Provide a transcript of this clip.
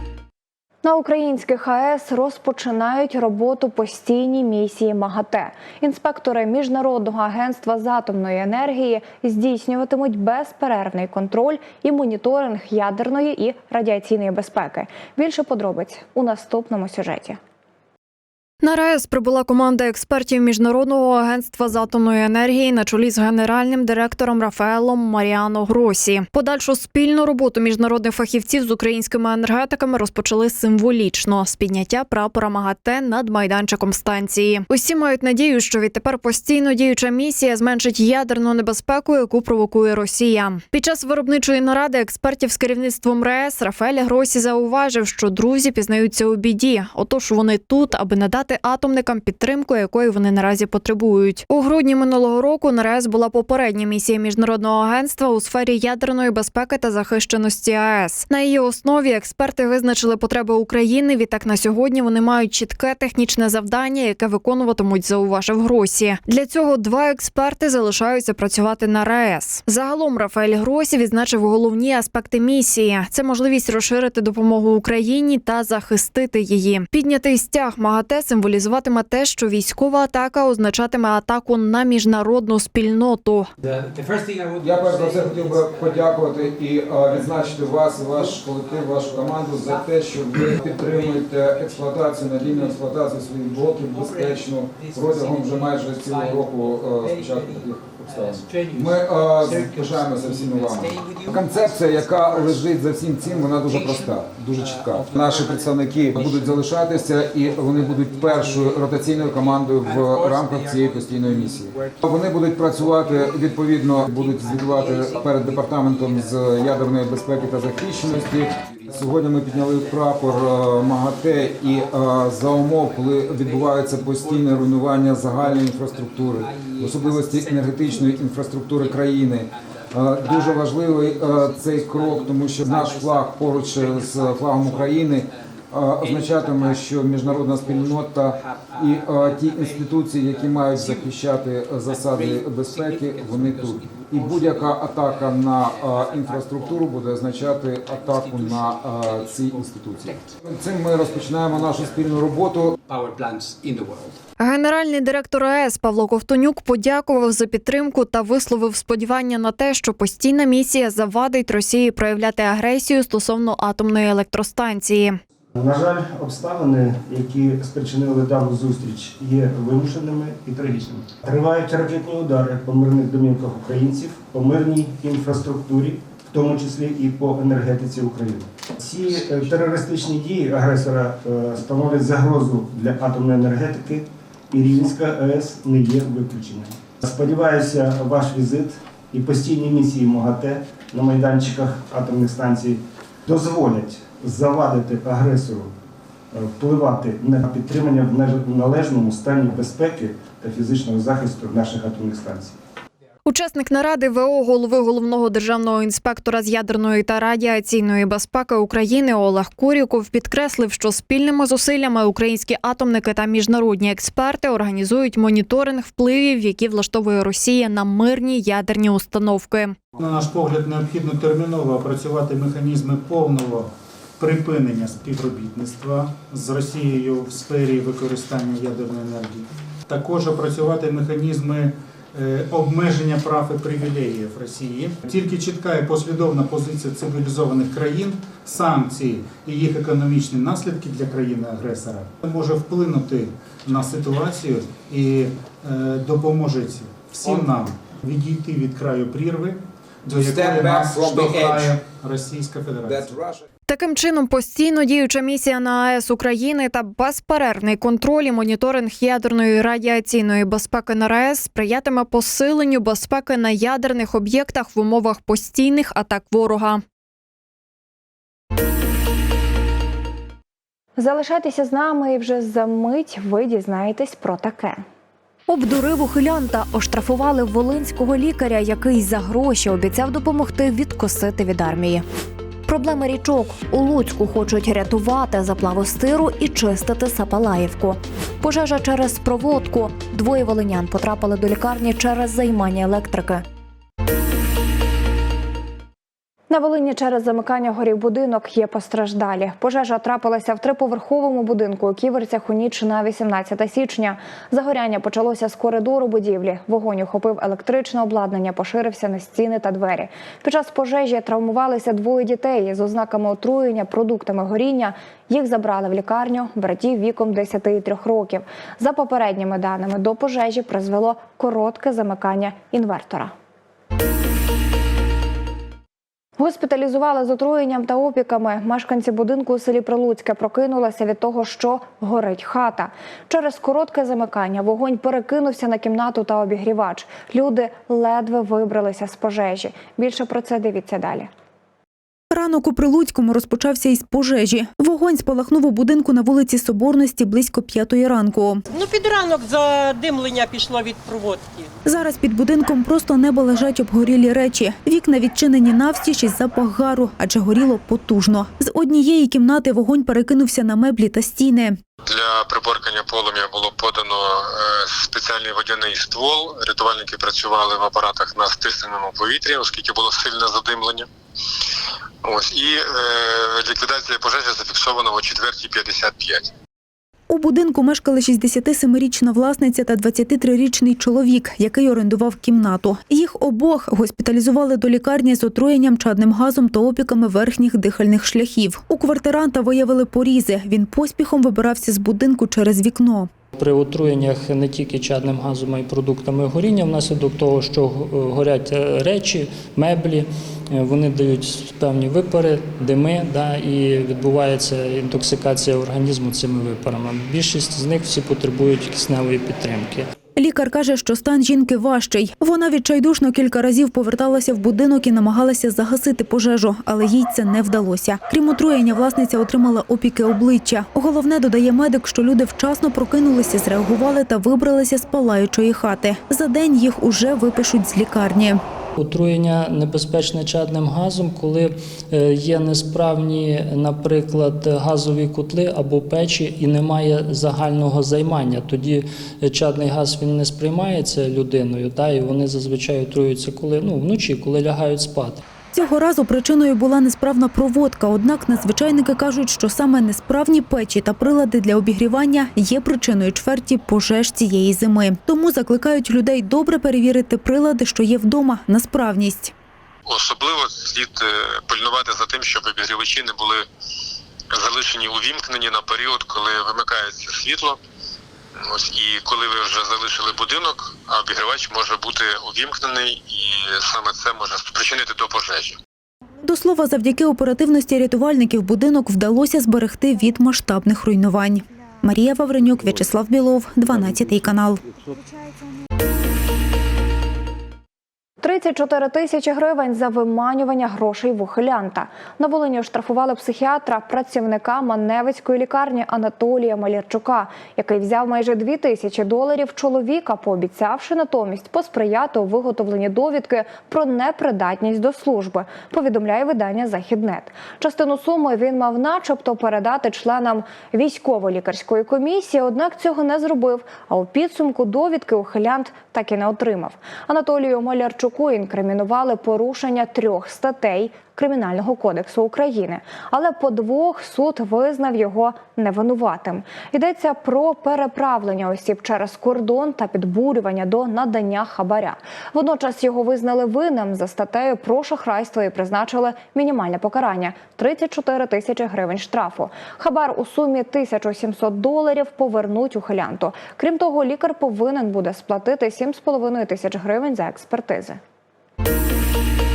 На українських АЕС розпочинають роботу постійні місії МАГАТЕ. Інспектори міжнародного агентства з атомної енергії здійснюватимуть безперервний контроль і моніторинг ядерної і радіаційної безпеки. Більше подробиць у наступному сюжеті. На РАЕС прибула команда експертів міжнародного агентства з атомної енергії на чолі з генеральним директором Рафаелом Маріано Гросі. Подальшу спільну роботу міжнародних фахівців з українськими енергетиками розпочали символічно з підняття прапора МАГАТЕ над майданчиком станції. Усі мають надію, що відтепер постійно діюча місія зменшить ядерну небезпеку, яку провокує Росія. Під час виробничої наради експертів з керівництвом РАЕС Рафаель Гросі зауважив, що друзі пізнаються у біді. Отож вони тут, аби надати атомникам підтримку, якої вони наразі потребують. У грудні минулого року на РАЕС була попередня місія міжнародного агентства у сфері ядерної безпеки та захищеності АЕС. На її основі експерти визначили потреби України. Відтак на сьогодні вони мають чітке технічне завдання, яке виконуватимуть, зауважив Гросі. Для цього два експерти залишаються працювати на РАЕС. Загалом Рафаель Гросі відзначив головні аспекти місії: це можливість розширити допомогу Україні та захистити її. Піднятий стяг МАГАТЕ символізуватиме те, що військова атака означатиме атаку на міжнародну спільноту. Я перш за все хотів би подякувати і е, відзначити вас, ваш колектив, вашу команду за те, що ви підтримуєте експлуатацію надійну експлуатацію своїх блоків безпечно протягом вже майже цілого року спочатку таких обставин. Ми е, пишаємося всіми вами. Концепція, яка лежить за всім цим, вона дуже проста, дуже чітка. Наші представники будуть залишатися і вони будуть першою ротаційною командою в рамках цієї постійної місії. Вони будуть працювати відповідно, будуть звітувати перед департаментом з ядерної безпеки та захищеності. Сьогодні ми підняли прапор е, МАГАТЕ і е, за умов, коли відбувається постійне руйнування загальної інфраструктури, особливості енергетичної інфраструктури країни. Е, Дуже важливий цей крок, тому що наш флаг поруч з флагом України означатиме, що міжнародна спільнота і ті інституції, які мають захищати засади безпеки, вони тут. І будь-яка атака на інфраструктуру буде означати атаку на ці інституції. Цим ми розпочинаємо нашу спільну роботу. Генеральний директор АЕС Павло Ковтонюк подякував за підтримку та висловив сподівання на те, що постійна місія завадить Росії проявляти агресію стосовно атомної електростанції. На жаль, обставини, які спричинили дану зустріч, є вимушеними і трагічними. Тривають ракетні удари по мирних домівках українців, по мирній інфраструктурі, в тому числі і по енергетиці України. Ці е, терористичні дії агресора е, становлять загрозу для атомної енергетики, і Рівненська АЕС не є виключенням. Сподіваюся, ваш візит і постійні місії МОГАТЕ на майданчиках атомних станцій дозволять завадити агресору е, впливати на підтримання в належному стані безпеки та фізичного захисту наших атомних станцій. Учасник наради ВО голови головного державного інспектора з ядерної та радіаційної безпеки України Олег Куріков підкреслив, що спільними зусиллями українські атомники та міжнародні експерти організують моніторинг впливів, які влаштовує Росія на мирні ядерні установки. На наш погляд, необхідно терміново опрацювати механізми повного припинення співробітництва з Росією в сфері використання ядерної енергії. Також опрацювати механізми е, обмеження прав і привілеїв Росії. Тільки чітка і послідовна позиція цивілізованих країн, санкції і їх економічні наслідки для країни-агресора може вплинути на ситуацію і е, допоможе всім нам відійти від краю прірви, до якої нас штовхає Російська Федерація. Таким чином, постійно діюча місія на АЕС України та безперервний контроль і моніторинг ядерної радіаційної безпеки на РАЕС сприятиме посиленню безпеки на ядерних об'єктах в умовах постійних атак ворога. Залишайтеся з нами і вже за мить ви дізнаєтесь про таке. Обдурив ухилянта, оштрафували волинського лікаря, який за гроші обіцяв допомогти відкосити від армії. Проблеми річок у Луцьку хочуть рятувати заплаву стиру і чистити Сапалаївку. Пожежа через проводку. Двоє волинян потрапили до лікарні через займання електрики. На Волині через замикання горів будинок є постраждалі. Пожежа трапилася в триповерховому будинку у Ківерцях у ніч на 18 січня. Загоряння почалося з коридору будівлі. Вогонь охопив електричне обладнання, поширився на стіни та двері. Під час пожежі травмувалися двоє дітей з ознаками отруєння продуктами горіння. Їх забрали в лікарню братів віком 10 і 3 років. За попередніми даними до пожежі призвело коротке замикання інвертора. Госпіталізували з отруєнням та опіками. Мешканці будинку у селі Прилуцьке прокинулися від того, що горить хата. Через коротке замикання вогонь перекинувся на кімнату та обігрівач. Люди ледве вибралися з пожежі. Більше про це дивіться далі. Ранок у Прилуцькому розпочався із пожежі. Вогонь спалахнув у будинку на вулиці Соборності близько п'ятої ранку. Ну під ранок задимлення пішло від проводки. Зараз під будинком просто небо лежать обгорілі речі. Вікна відчинені навстіж із запах гару, адже горіло потужно. З однієї кімнати вогонь перекинувся на меблі та стіни. Для приборкання полум'я було подано е, спеціальний водяний ствол. Рятувальники працювали в апаратах на стисненому повітрі, оскільки було сильне задимлення. Ось і е, ліквідація пожежі зафіксована о 4.55. У будинку мешкали 67-річна власниця та 23-річний чоловік, який орендував кімнату. Їх обох госпіталізували до лікарні з отруєнням чадним газом та опіками верхніх дихальних шляхів. У квартиранта виявили порізи. Він поспіхом вибирався з будинку через вікно. При отруєннях не тільки чадним газом, а й продуктами горіння, внаслідок того, що горять е, речі, меблі, е, вони дають певні випари, дими, да, і відбувається інтоксикація організму цими випарами. Більшість з них всі потребують кисневої підтримки. Лікар каже, що стан жінки важчий. Вона відчайдушно кілька разів поверталася в будинок і намагалася загасити пожежу, але їй це не вдалося. Крім отруєння, власниця отримала опіки обличчя. Головне, додає медик, що люди вчасно прокинулися, зреагували та вибралися з палаючої хати. За день їх уже випишуть з лікарні. Отруєння небезпечне чадним газом, коли е, є несправні, наприклад, газові котли або печі і немає загального займання. Тоді е, чадний газ він не сприймається людиною, та, і вони зазвичай отруються коли ну, вночі, коли лягають спати. Цього разу причиною була несправна проводка. Однак надзвичайники кажуть, що саме несправні печі та прилади для обігрівання є причиною чверті пожеж цієї зими. Тому закликають людей добре перевірити прилади, що є вдома, на справність. Особливо слід е, пильнувати за тим, щоб обігрівачі не були залишені увімкнені на період, коли вимикається світло. Ось і коли ви вже залишили будинок, а обігрівач може бути увімкнений, і саме це може спричинити до пожежі. До слова, завдяки оперативності рятувальників будинок вдалося зберегти від масштабних руйнувань. Марія Вавренюк, В'ячеслав Білов, 12 канал. 34 тисячі гривень за виманювання грошей в ухилянта. На Волині оштрафували психіатра, працівника Маневицької лікарні Анатолія Малярчука, який взяв майже 2 тисячі доларів чоловіка, пообіцявши натомість посприяти у виготовленні довідки про непридатність до служби. Повідомляє видання Західнет. Частину суми він мав, начебто, передати членам військово-лікарської комісії, однак цього не зробив. А у підсумку довідки ухилянт так і не отримав. Анатолію Малярчуку інкримінували порушення трьох статей Кримінального кодексу України, але по двох суд визнав його невинуватим. Йдеться про переправлення осіб через кордон та підбурювання до надання хабаря. Водночас його визнали винним за статтею про шахрайство і призначили мінімальне покарання 34 тисячі гривень штрафу. Хабар у сумі 1700 доларів повернуть ухилянту. Крім того, лікар повинен буде сплатити 7,5 тисяч гривень за експертизи.